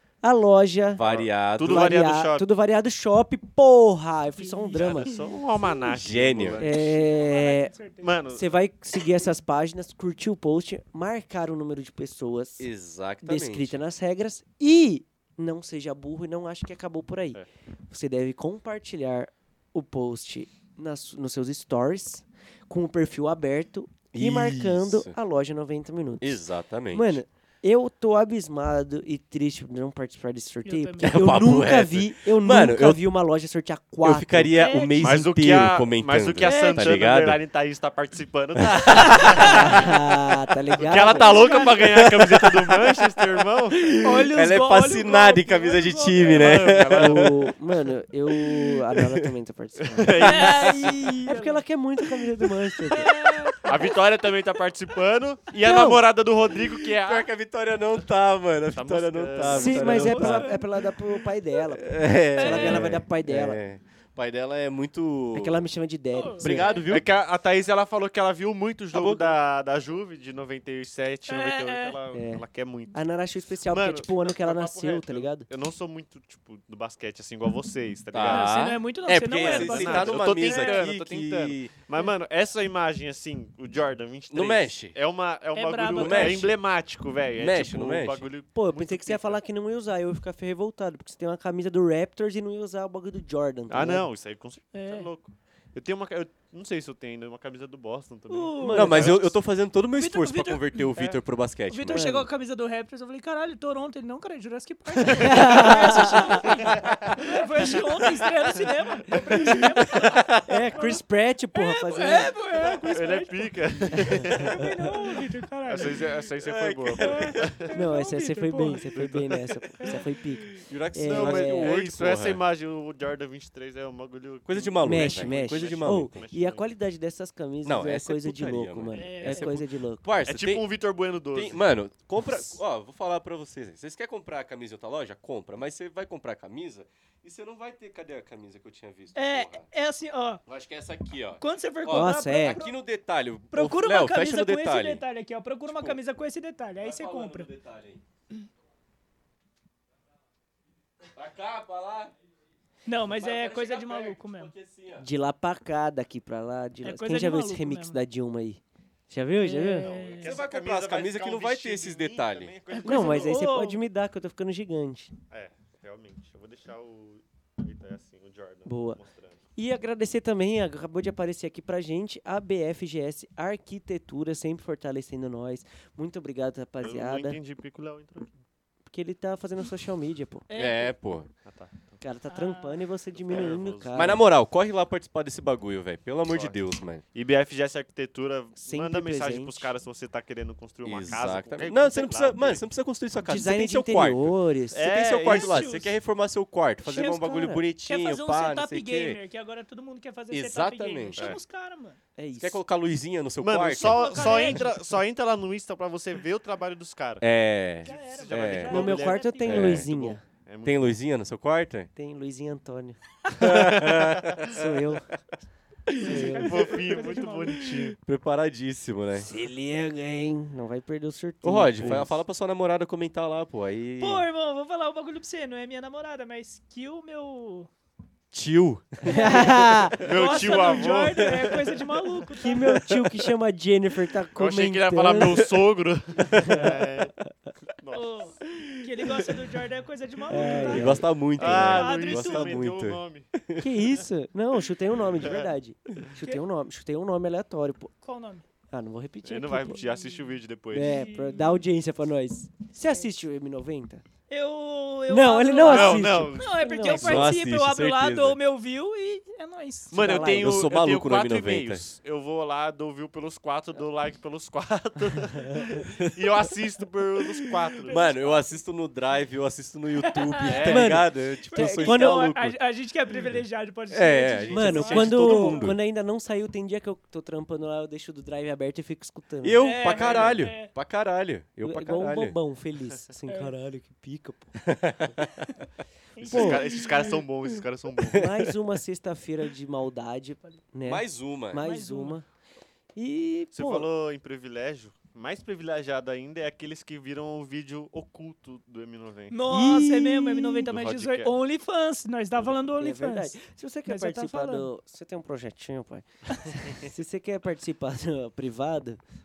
a loja Variado. Tudo variado varia- shop. Tudo variado shop. Porra, eu fiz só um Ih, drama. Só um almanac. Gênio. moleque. Ah, É, Mano, você vai seguir essas páginas, curtir o post, marcar o número de pessoas Exatamente. descrita nas regras e não seja burro e não ache que acabou por aí. É. Você deve compartilhar o post nas, nos seus stories com o perfil aberto e Isso. marcando a loja 90 minutos. Exatamente. Mano, eu tô abismado e triste por não participar desse sorteio, também. porque eu Papo nunca reto. vi, eu Mano, nunca eu- vi uma loja sortear quatro. eu ficaria É, o mês mas o que inteiro a, comentando. mas o que É, a tá Santana ligado? Underline Thaís tá participando, tá? Ah, tá ligado? Porque ela tá louca pra ganhar a camiseta do Manchester, irmão. Olha os Ela é gol- olha o fascinada em golpe, camisa olha de o golpe. time, né? O- Mano, eu... A Nala também tá participando. Ai, É porque ela quer muito a camisa do Manchester. tá? A Vitória também tá participando. E a Não. namorada do Rodrigo, que é a... Pior que a vitória não tá, mano. A Tá vitória não moscando. tá. a Sim, Vitória mas não é pra, tá. ela- é pra ela dar pro pai dela. pô. É, Se ela ganhar, ela vai dar pro pai dela. É. O pai dela é muito. É que ela me chama de Derek. Obrigado, viu? É que a, a Thaís, ela falou que ela viu muito o jogo Acabou. da, da Juve, de 97, É, 98. é. Ela, Tá É. ela quer muito. A Nara achou especial, Mano, porque é tipo o ano que ela papo nasceu, reto, tá eu- ligado? Eu não sou muito, tipo, do basquete, assim, igual vocês, tá Tá. ligado? Não, você Ah. não é muito, não. É, você porque não era você, do você tá Barcelona. Eu numa tô mesa tentando, aqui tô que- tentando. Mas, mano, essa imagem, assim, o Jordan 23... Não mexe. É, uma, é um É brabo, bagulho... Não é mexe. emblemático, velho. É, Mexe, tipo, não um mexe? bagulho Pô, eu muito pensei que você ia pica. falar que não ia usar, eu ia ficar revoltado, porque você tem uma camisa do Raptors e não ia usar o bagulho do Jordan. tá Ah, ligado? não, isso aí com certeza É. é louco. Eu tenho uma... ca- Eu não sei se eu tenho ainda uma camisa do Boston também. Uh, Mano, Não, mas eu, eu tô fazendo todo o meu Vitor- esforço pra Vitor- converter o Vitor pro O basquete. Vitor mano. chegou com a camisa do Raptors, eu falei, caralho, Toronto. Ele, não, cara, é Jurassic Park. Foi assistir ontem, estreia no cinema. É, Chris Pratt, porra, fazendo. É, pô, é, com isso Ele é aí. pica. Eu falei, não, Vitor, caralho. essa, aí- essa aí você Ai, foi boa. Não, essa você Vitor, foi porra. bem, você foi bem nessa. pô. Essa foi pica. Jurax É, não, mas é. É Word, isso, porra. essa imagem, o Jordan 23 é um bagulho... Coisa de maluco. mexe, velho. mexe. Coisa de Ô, maluco. Mexe e a muito. qualidade dessas camisas Não, é essa é coisa de putaria, louco, mano. mano. É, É, essa é coisa de louco. Parça, É tipo tem- um Vitor Bueno 12. tem- Mano, compra. Ó, vou falar pra vocês. né? Vocês querem comprar a camisa em outra loja? Compra. Mas você vai comprar a camisa e você não vai ter. Cadê a camisa que eu tinha visto? É, porra? é assim, ó. Eu acho que é essa aqui, ó. Quando você for Ó, comprar, Nossa, pro- é. Aqui no detalhe. procura Ô, uma Léo, fecha camisa no com esse detalhe. detalhe aqui, ó. Procura uma Tipo, camisa com esse detalhe, aí Vai você falando compra. do detalhe aí. Pra cá, pra lá. Não, mas Vai- é vai coisa chegar de perto, maluco tipo mesmo. aqui assim, ó. De lá pra cá, daqui pra lá. de É lá- coisa Quem de já viu esse maluco remix mesmo. da Dilma aí? Já viu? Já viu? É. Você vai comprar as camisas um que não vai ter esses detalhes. Não, mas aí você Ô. pode me dar, que eu tô ficando gigante. É, realmente. Eu vou deixar o. Eita, é assim, o Jordan. Boa. mostrando. E agradecer também, acabou de aparecer aqui pra gente, a BFGS Arquitetura, sempre fortalecendo nós. Muito obrigado, Eu não rapaziada. entendi porque o Léo entrou aqui. Porque ele tá fazendo social media, pô. É, pô. Ah, tá. Então, O cara tá trampando e você diminuindo o nervoso. cara. Mas na moral, corre lá participar desse bagulho, velho. Pelo amor de Corre. Deus, mano. IBFGS Arquitetura, Sempre manda mensagem presente. pros caras se você tá querendo construir uma casa. qualquer Exatamente. Não, você não coisa precisa. lá, Mano, dele. você não precisa construir sua casa. Você Design tem de seu quarto. interiores. Você tem É, seu quarto lá. isso. Você quer reformar seu quarto, fazer Chega um os bagulho cara. Quer bonitinho, fazer um pá, não sei setup o quê. gamer, que agora todo mundo quer fazer setup gamer. Exatamente. Chama É. os caras, mano. É isso. Quer colocar luzinha no seu Mano, quarto? só, Coloca só, LED. entra, só entra lá no Insta pra você ver o trabalho dos caras. É. Já era, Você já vai mano, ver já que No era, meu já quarto eu era tenho É. pica. tá luzinha. É muito- Tem luzinha no seu quarto? Tem Luizinha Antônio. Sou eu. É. É Um fofinho, muito bonitinho. Preparadíssimo, né? Se liga, hein? Não vai perder o sorteio. Ô, Rod, pô. fala, fala pra sua namorada comentar lá, pô. Aí. Pô, irmão, vou falar um bagulho pra você. Não é minha namorada, mas que o meu... Tio. Meu Nossa, tio do avô. Jordan é coisa de maluco. que meu tio que chama Jennifer tá comentando. Eu achei que ele ia falar meu sogro. É. Nossa. Ô, que ele gosta do Jordan é coisa de maluco, É, tá? Ele gosta muito, Ah, né? Luiz, Luiz, Ele tu gosta meteu muito. o nome. Que isso? Não, eu chutei um nome, de verdade. Chutei um nome, chutei um nome aleatório, pô. Qual o nome? Ah, não vou repetir. Ele não aqui, vai pô. repetir, assiste o vídeo depois. É, pra dar audiência pra nós. Você assiste o M90? Eu. eu Não, abro ele não lá- assiste. não. Não, é porque Não eu assiste. participo, eu Não abro assiste, lá, certeza. dou o meu view e é nóis. Mano, eu lá, tenho, eu sou tenho maluco no quatro M90. e-mails. Eu vou lá, dou view pelos quatro, dou like pelos quatro. e eu assisto pelos quatro. Mano, eu assisto no Drive, eu assisto no YouTube, É. tá Mano, ligado? Eu, tipo, eu sou quando quando eu- Então, maluco. a, a gente que é privilegiado pode ser. É, é, gente. assim, Mano, assiste todo quando, mundo. quando ainda não saiu, tem dia que eu tô trampando lá, eu deixo do drive aberto e fico escutando. Eu, É, pra caralho, é. pra caralho. Eu, pra Igual um caralho. bobão, feliz. Assim, caralho, que pica, pô. esses, pô. cara- esses caras são bons, esses caras são bons. Mais uma sexta-feira de maldade, né? Mais, É, Mais uma. mais uma. E, Você pô, falou em privilégio. Mais privilegiado ainda é aqueles que viram o vídeo oculto do M90. Nossa, é Ih, mesmo, M90 do mais Rodcast. 18. OnlyFans, nós tá falando do é OnlyFans. verdade. Se você quer Mas já tá participar falando. do... Você tem um projetinho, pai? Se você quer participar do privado,